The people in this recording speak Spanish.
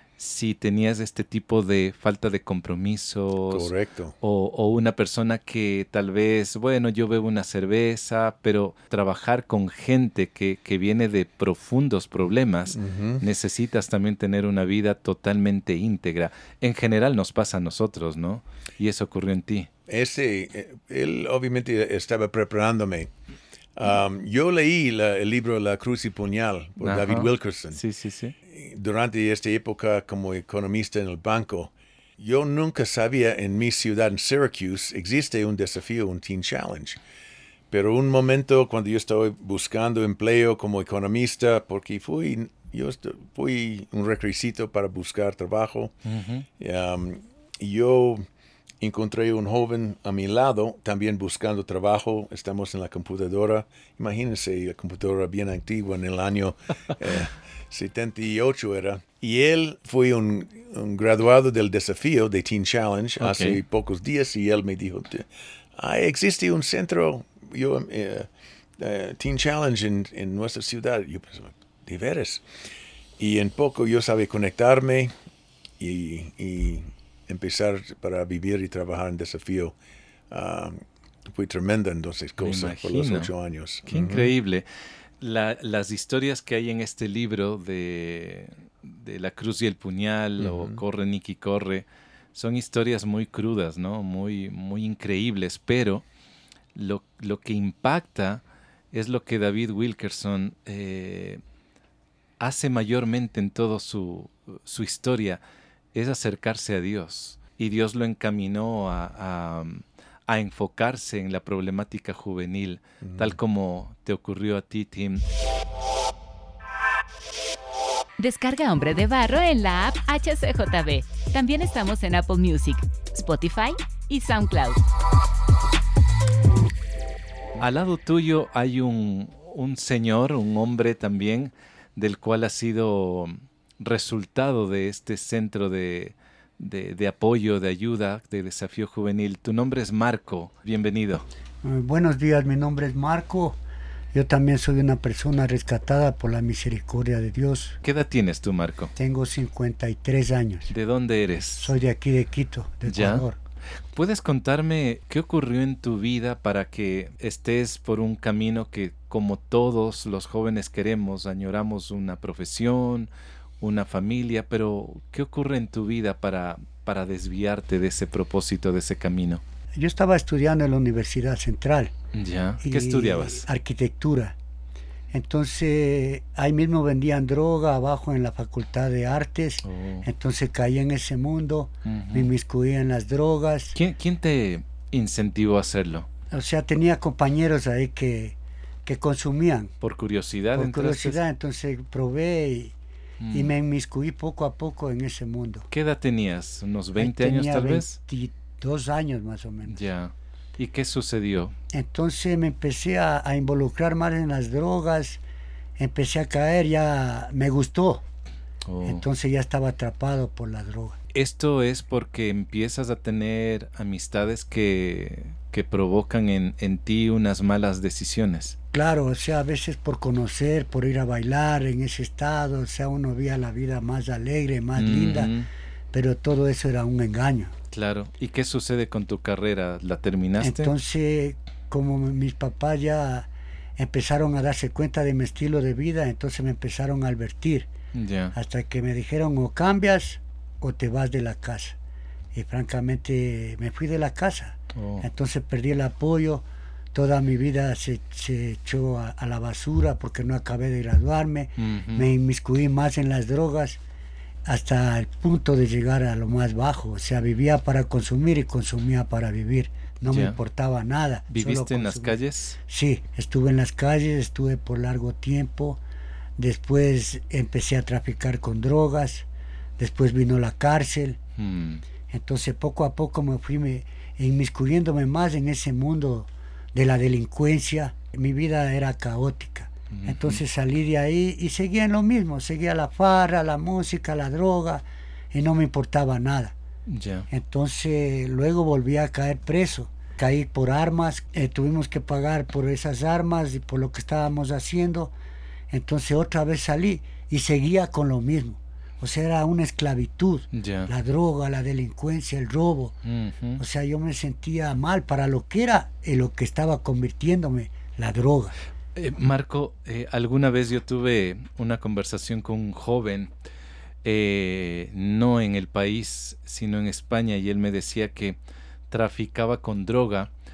si tenías este tipo de falta de compromisos. Correcto. O, una persona que tal vez, bueno, yo bebo una cerveza, pero trabajar con gente que, viene de profundos problemas, necesitas también tener una vida totalmente íntegra. En general nos pasa a nosotros, ¿no? Y eso ocurrió en ti. Ese, eh, él obviamente estaba preparándome. Um, yo leí el libro La Cruz y Puñal por David Wilkerson. Sí, sí, sí durante esta época como economista en el banco, yo nunca sabía en mi ciudad, en Syracuse, existe un desafío, un Teen Challenge. Pero un momento cuando yo estaba buscando empleo como economista, porque fui, yo fui un requisito para buscar trabajo, um, yo encontré un joven a mi lado también buscando trabajo. Estamos en la computadora. Imagínense la computadora bien antigua en el año eh, 78 era. Y él fue un, graduado del desafío de Teen Challenge hace pocos días y él me dijo, ah, existe un centro yo, eh, eh, Teen Challenge en, nuestra ciudad. Yo pensé, de veras. Y en poco yo sabía conectarme y, empezar para vivir y trabajar en desafío. Ah, fue tremenda entonces cosa por los ocho años. Qué increíble las historias que hay en este libro de, La Cruz y el Puñal o Corre Nicky Corre son historias muy crudas, ¿no? Muy, muy increíbles, pero lo, que impacta es lo que David Wilkerson eh, hace mayormente en toda su, su, historia, es acercarse a Dios. Y Dios lo encaminó a a enfocarse en la problemática juvenil, tal como te ocurrió a ti, Tim. Descarga Hombre de Barro en la app HCJB. También estamos en Apple Music, Spotify y SoundCloud. Al lado tuyo hay un, un señor, un hombre también, del cual ha sido resultado de este centro de, de, apoyo, de ayuda, de desafío juvenil. Tu nombre es Marco, bienvenido. Eh, buenos días, mi nombre es Marco. Yo también soy una persona rescatada por la misericordia de Dios. ¿Qué edad tienes tú, Marco? Tengo 53 años. ¿De dónde eres? Soy de aquí, de Quito, de Ecuador. ¿Puedes contarme qué ocurrió en tu vida para que estés por un camino que, como todos los jóvenes queremos, añoramos una profesión, una familia, pero ¿qué ocurre en tu vida para, para desviarte de ese propósito, de ese camino? Yo estaba estudiando en la Universidad Central. ¿Ya? ¿Qué estudiabas? Arquitectura. Entonces ahí mismo vendían droga abajo en la Facultad de Artes. Oh. Entonces caí en ese mundo, me inmiscuí en las drogas. ¿Quién, ¿Quién, te incentivó a hacerlo? O sea, tenía compañeros ahí que, que consumían. Por curiosidad. Por curiosidad, entonces probé y, y me mm. inmiscuí poco a poco en ese mundo. ¿Qué edad tenías? ¿Unos 20 años tal vez? 22 años más o menos. Ya. ¿Y qué sucedió? Entonces me empecé a, involucrar más en las drogas, empecé a caer, ya me gustó. Oh. Entonces ya estaba atrapado por la droga. Esto es porque empiezas a tener amistades que, que provocan en, en ti unas malas decisiones. Claro, o sea, a veces por conocer, por ir a bailar en ese estado, o sea, uno veía la vida más alegre, más linda, pero todo eso era un engaño. Claro. ¿Y qué sucede con tu carrera? ¿La terminaste? Entonces, como mis papás ya empezaron a darse cuenta de mi estilo de vida, entonces me empezaron a advertir. Hasta que me dijeron o cambias o te vas de la casa. Y francamente me fui de la casa. Oh. Entonces perdí el apoyo toda mi vida se, se echó a, la basura porque no acabé de graduarme, me inmiscuí más en las drogas hasta el punto de llegar a lo más bajo, o sea, vivía para consumir y consumía para vivir, no me importaba nada. ¿Viviste en las calles? Sí, estuve en las calles, estuve por largo tiempo, después empecé a traficar con drogas, después vino la cárcel, hmm. entonces poco a poco me fui me, inmiscuyéndome más en ese mundo de la delincuencia. Mi vida era caótica. Entonces salí de ahí y seguía en lo mismo, seguía la farra, la música, la droga y no me importaba nada. Entonces luego volví a caer preso, caí por armas, eh, tuvimos que pagar por esas armas y por lo que estábamos haciendo. Entonces otra vez salí y seguía con lo mismo. O sea, era una esclavitud. La droga, la delincuencia, el robo. O sea, yo me sentía mal para lo que era y lo que estaba convirtiéndome, la droga. Eh, Marco, eh, alguna vez yo tuve una conversación con un joven, eh, no en el país, sino en España, y él me decía que traficaba con droga